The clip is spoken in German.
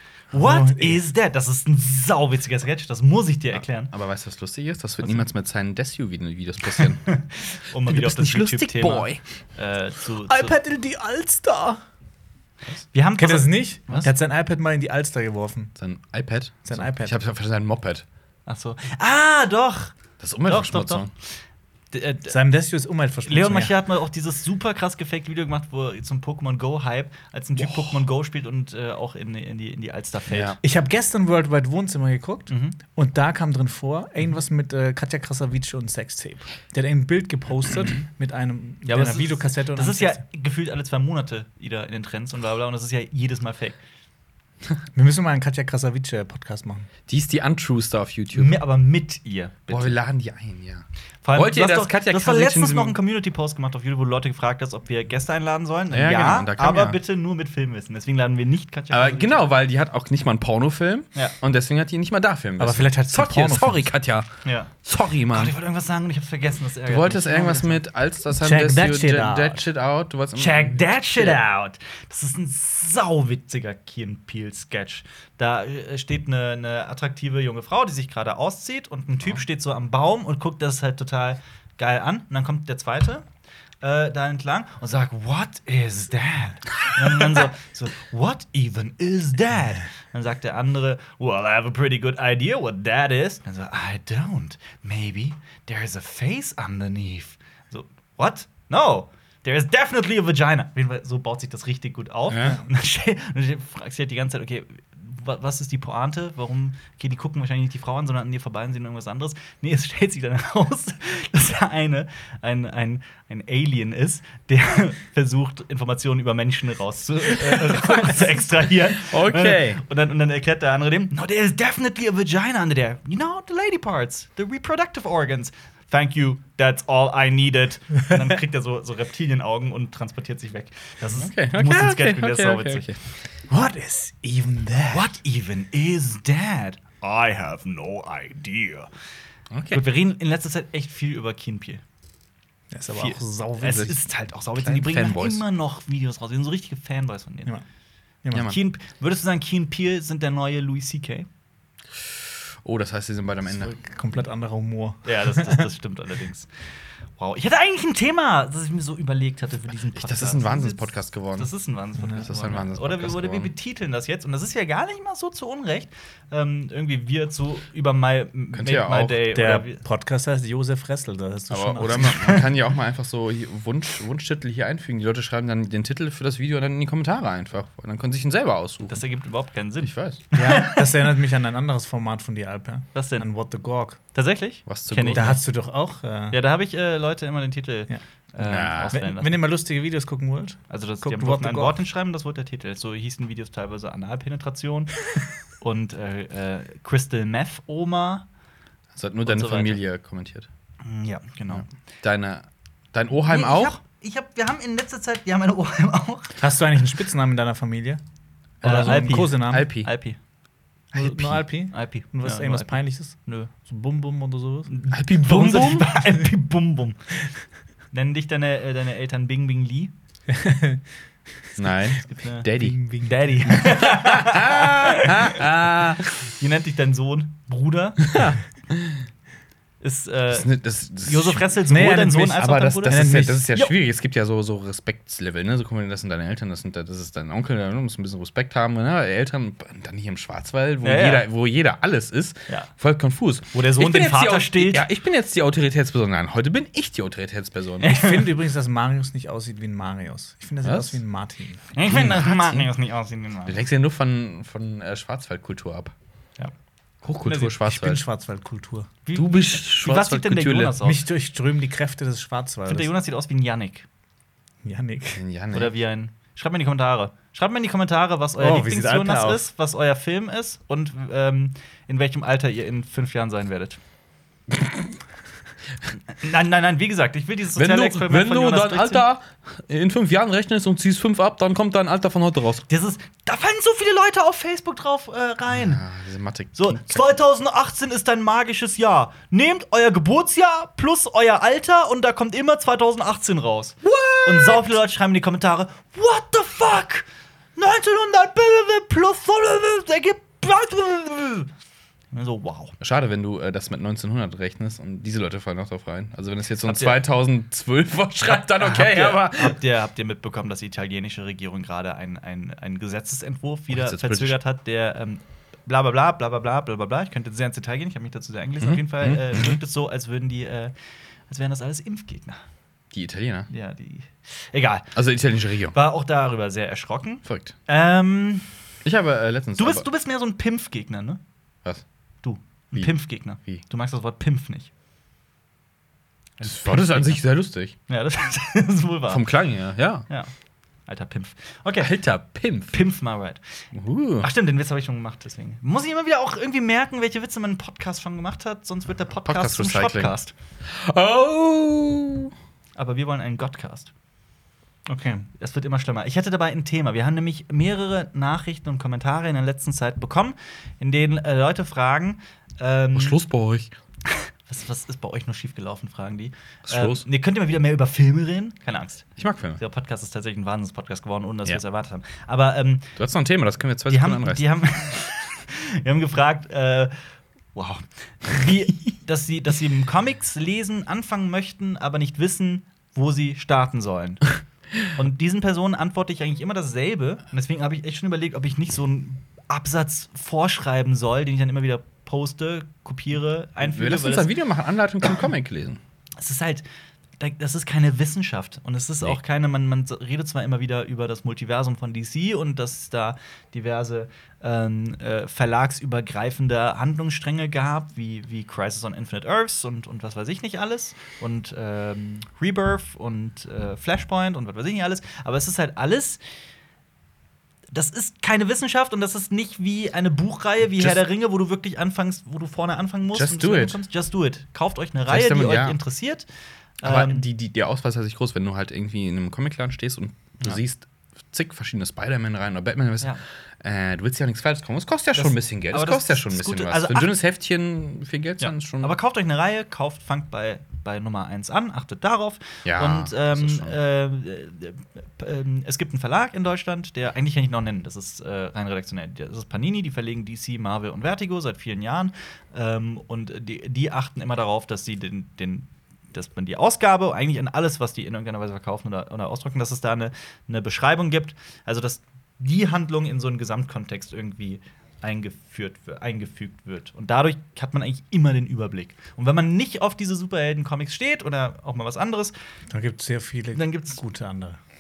What Oh, ey. is that? Das ist ein sauwitziger Sketch, das muss ich dir erklären. Aber weißt du, was lustig ist? Das wird niemals mit seinen Desu-Videos passieren. Um mal Du wieder auf bist das nicht lustig, YouTube-Thema Boy. äh, zu, zu iPad in die Alster. Wir haben Kennt ihr das nicht? Was? Der hat sein iPad mal in die Alster geworfen. Sein iPad? Sein So, iPad. Ich habe verstanden, sein Moped. Ach so. Ah, doch. Das ist Doch, Umweltverschmutzung. doch, D äh, d- Seinem Desio ist Umweltverschmutzung. Leon ja. Machier hat mal auch dieses super krass gefaked Video gemacht, wo zum Pokémon Go Hype, als ein Typ Pokémon Go spielt und äh, auch in, in, die, in die Alster fällt. Ja. Ich habe gestern Worldwide Wohnzimmer geguckt Mhm. und da kam drin vor, irgendwas mit äh, Katja Krasavice und Sextape. Der hat ein Bild gepostet mit einem mit aber einer es ist- Videokassette und Das einem ist ja Sextape. gefühlt alle zwei Monate wieder in den Trends und bla bla und das ist ja jedes Mal fake. Wir müssen mal einen Katja Krasavice äh, Podcast machen. Die ist die Untrue Star auf YouTube. Mi- aber mit ihr. Boah, wir laden die ein, ja. Vor Wollt ihr, du hast dass Katja Du hast doch Krasnitsch in letztens diesem- noch einen Community-Post gemacht auf YouTube, wo du Leute gefragt hast, ob wir Gäste einladen sollen. Ja, genau, und da kam aber ja. bitte nur mit Filmwissen. Deswegen laden wir nicht Katja Aber Krasnitsch. genau, weil die hat auch nicht mal einen Pornofilm. Ja. Und deswegen hat die nicht mal da filmen Aber vielleicht hat sie Sorry, einen Pornofilm. sorry, Katja. Ja. Sorry, Gott, ich Mann. wollte irgendwas sagen und ich hab's vergessen. Das Du wolltest irgendwas mit als das Check that you- shit check out. that shit out. Du wolltest Mhm. Check that shit out. Das ist ein sauwitziger Keen Peel Sketch. Da äh, steht eine, eine attraktive junge Frau, die sich gerade auszieht und ein Typ steht so am Baum und guckt das halt total geil an. Und dann kommt der zweite äh, da entlang und sagt, What is that? Und dann, dann so, so, What even is that? Dann sagt der andere, Well, I have a pretty good idea what that is. Dann so, I don't. Maybe there's a face underneath. So, what? No. There is definitely a vagina. Auf jeden Fall, so baut sich das richtig gut auf. Ja. Und dann, stell- und dann fragst du halt die ganze Zeit, okay, wa- was ist die Pointe? Warum? Okay, die gucken wahrscheinlich nicht die Frau an, sondern an dir vorbei und sehen irgendwas anderes. Nee, es stellt sich dann heraus, dass der eine ein, ein, ein Alien ist, der versucht, Informationen über Menschen raus zu, äh, zu extrahieren. Okay. Und dann, und dann erklärt der andere dem, no, there is definitely a vagina under there. You know, the lady parts, the reproductive organs. Thank you, that's all I needed. Und dann kriegt er so, so Reptilienaugen und transportiert sich weg. Das ist Okay, okay, muss ins okay, Sketch, okay, der ist okay, so okay, witzig. What is even that? What even is that? I have no idea. Gut, wir reden in letzter Zeit echt viel über Kinpie. Das ist aber Viel. auch sauwitzig. Es ist halt auch sauwitzig. Die Kleine bringen halt Fanboys. immer noch Videos raus. Die sind so richtige Fanboys von denen. Ja. Ja, Ja, Mann. Mann. Keen, würdest du sagen, Keen Peel sind der neue Louis C.K.? Oh, das heißt, sie sind bald am Ende. Komplett anderer Humor. Ja, das, das, das stimmt allerdings. Wow, ich hatte eigentlich ein Thema, das ich mir so überlegt hatte für diesen Ich- Podcast. Das ist ein Wahnsinnspodcast geworden. Das ist ein Wahnsinnspodcast. Das ist ein geworden, ja. Oder, wir- Wahnsinnspodcast oder wir geworden. betiteln das jetzt und das ist ja gar nicht mal so zu Unrecht. Ähm, irgendwie wir zu über My, Make ihr My auch Day. Der oder wir- Podcast heißt Josef Ressel, da hast du schon Aber, oder man, man kann ja auch mal einfach so hier Wunsch, Wunschtitel hier einfügen. Die Leute schreiben dann den Titel für das Video dann in die Kommentare einfach. Und dann können sie sich ihn selber aussuchen. das ergibt überhaupt keinen Sinn. ich weiß. Ja, das erinnert mich an ein anderes Format von dir, Alper. Was denn? An What the Gorg. Tatsächlich? Was zu Kenn ich Da nicht. hast du doch auch. Äh, Ja, da habe ich äh, Leute immer den Titel Ja. äh, Na, auswählen wenn, lassen. wenn ihr mal lustige Videos gucken wollt. Also das, die Guckt haben What wollten the ein God. Wort hinschreiben, das wurde der Titel. So hießen Videos teilweise Analpenetration und äh, äh, Crystal Meth Oma. Das hat nur deine so weiter. Familie kommentiert. Ja, genau. Ja. Deine, dein Oheim auch? Ich hab, wir haben in letzter Zeit, wir haben eine Oheim auch. Hast du eigentlich einen Spitznamen in deiner Familie? Äh, Oder so einen Alpi. Kosenamen? Alpi. Alpi. Nur, Also nur Alpi? Alpi. Und was Ja, irgendwas nur Alpi. Peinliches? Nö. So Bum Bum oder sowas? Alpi Bum Bum Bum? Bum? Alpi Bum Bum. Nennen dich deine, äh, deine Eltern Bing Bing Lee? Nein. Gibt eine- Daddy. Bing, Bing. Daddy. Ah, ah. Wie nennt dich dein Sohn? Bruder? ist, äh, Das, ist ne- das, das Josef Ressel Nee, sowohl er dein nennt Sohn mich, als auch aber dein das, Bruder? das, ist ja, Nenn das ist ja mich. Jo. schwierig. Es gibt ja so, so Respektslevel, ne? So, guck mal, das sind deine Eltern, das sind, das ist dein Onkel, da musst du ein bisschen Respekt haben, ne? Eltern, und dann hier im Schwarzwald, wo, Ja, ja. jeder, wo jeder alles ist, Ja. voll konfus. Wo der Sohn Ich bin den jetzt die Vater Au- stillt. Ja, ich bin jetzt die Autoritätsperson. Nein, heute bin ich die Autoritätsperson. Ich finde übrigens, dass Marius nicht aussieht wie ein Marius. Ich finde, er sieht Was? aus wie ein Martin. Ich finde, das Marius nicht aussehen. den Du Mann. lenkst ja nur von, von äh, Schwarzwaldkultur ab. Ja. Hochkultur Ich bin Schwarzwald. Schwarzwaldkultur. Wie, du bist wie was sieht denn der Schwarzwaldkultürle. Jonas aus? Mich durchströmen die Kräfte des ich finde, der Schwarzwaldes. Jonas sieht aus wie ein Yannick. Janik. Ja, nee. Oder wie ein. Schreibt mir in die Kommentare. Schreibt mir in die Kommentare, was euer Oh, wie sieht Alper Lieblings-Jonas aus? ist, was euer Film ist und ähm, in welchem Alter ihr in fünf Jahren sein werdet. nein, nein, nein, wie gesagt, ich will dieses wenn soziale du, Experiment wenn von du Jonas dein durchziehen. Alter in fünf Jahren rechnest und ziehst fünf ab, dann kommt dein Alter von heute raus. Das ist, da fallen so viele Leute auf Facebook drauf äh, rein. Ja, Ah, diese Mathe. So, 2018 ist ein magisches Jahr. Nehmt euer Geburtsjahr plus euer Alter und da kommt immer 2018 raus. Und sau viele Leute schreiben in die Kommentare: What the fuck? 1900 plus ergibt. So, wow. Schade, wenn du äh, das mit 1900 rechnest und diese Leute fallen auch drauf rein. Also, wenn es jetzt so ein Habt ihr- 2012er schreibt, dann okay, habt, ihr, aber. habt, ihr, habt ihr mitbekommen, dass die italienische Regierung gerade einen ein Gesetzesentwurf wieder das ist jetzt verzögert hat, der ähm, bla bla bla bla bla bla bla bla bla. Ich könnte jetzt sehr ins Detail gehen, ich habe mich dazu sehr Mhm. eingelesen. Auf jeden Fall äh, wirkt es so, als würden die, äh, als wären das alles Impfgegner. Die Italiener. Ja, die. Egal. Also, die italienische Regierung. War auch darüber sehr erschrocken. Verrückt. Ähm, Ich habe äh, letztens. du, bist, aber- du bist mehr so ein Pimpfgegner, ne? Was? Du. Ein Wie? Pimpfgegner. Wie? Du magst das Wort Pimpf nicht. Das war das an sich sehr lustig. Ja, das, das ist wohl wahr. Vom Klang her, ja. ja. Alter Pimpf. Okay. Alter Pimpf. Pimpf mal right. Uh. Ach stimmt, den Witz habe ich schon gemacht, deswegen. Muss ich immer wieder auch irgendwie merken, welche Witze man im Podcast schon gemacht hat, sonst wird der Podcast, zum Podcast-Recycling. Podcast. Oh. Aber wir wollen einen Godcast. Okay. Es wird immer schlimmer. Ich hatte dabei ein Thema. Wir haben nämlich mehrere Nachrichten und Kommentare in der letzten Zeit bekommen, in denen äh, Leute fragen. Ähm, Schluss bei euch. Was, was ist bei euch nur schiefgelaufen, fragen die. Ähm, Was ist los? Ihr könnt ihr mal wieder mehr über Filme reden? Keine Angst. Ich mag Filme. Der Podcast ist tatsächlich ein Wahnsinns-Podcast geworden, ohne dass Ja. wir es erwartet haben. Aber ähm, Du hast noch ein Thema, das können wir zwei die, Sekunden haben, anreißen. die, haben, die haben gefragt, äh, wow, wie, dass, sie, dass sie im Comics lesen anfangen möchten, aber nicht wissen, wo sie starten sollen. Und diesen Personen antworte ich eigentlich immer dasselbe. Und deswegen habe ich echt schon überlegt, ob ich nicht so einen Absatz vorschreiben soll, den ich dann immer wieder poste, kopiere, einfüge. wir lassen weil uns das- ein Video machen, Anleitung zum Comic lesen. es ist halt, da- das ist keine Wissenschaft und es ist Nee. auch keine, man, man redet zwar immer wieder über das Multiversum von DC und dass es da diverse ähm, äh, verlagsübergreifende Handlungsstränge gab, wie, wie Crisis on Infinite Earths und, und was weiß ich nicht alles und ähm, Rebirth und äh, Flashpoint und was weiß ich nicht alles, aber es ist halt alles. Das ist keine Wissenschaft und das ist nicht wie eine Buchreihe wie Just- Herr der Ringe, wo du wirklich anfangst, wo du vorne anfangen musst. Just und do zu Ende it. kommst. Just do it. Kauft euch eine Sag ich Reihe, die damit, euch ja. interessiert. Aber Ähm, die, die, der Ausweis ist sich groß, wenn du halt irgendwie in einem Comicladen stehst und du Ja. siehst zig verschiedene Spider-Man rein oder Batman. Weißt, du, Ja. äh, du willst ja nichts Falsches kommen. Es kostet ja schon Das- ein bisschen Geld. aber Es das- kostet ja schon ein das bisschen Gute- was. also Für ein acht- dünnes Heftchen viel Geld ja. dann ist schon. Aber kauft euch eine Reihe, kauft, fangt bei, bei Nummer 1 an, achtet darauf. Ja, und das ist ähm, schon- äh, äh, ähm, es gibt einen Verlag in Deutschland, der eigentlich kann ich noch nennen, das ist äh, rein redaktionell. Das ist Panini, die verlegen DC, Marvel und Vertigo seit vielen Jahren. Ähm, und die, die achten immer darauf, dass sie den, den dass man die Ausgabe eigentlich an alles, was die in irgendeiner Weise verkaufen oder, oder ausdrücken, dass es da eine, eine Beschreibung gibt. Also, dass die Handlung in so einen Gesamtkontext irgendwie eingeführt, wi- eingefügt wird. Und dadurch hat man eigentlich immer den Überblick. Und wenn man nicht auf diese Superhelden-Comics steht oder auch mal was anderes, Da gibt es sehr viele Dann gibt's- gute andere.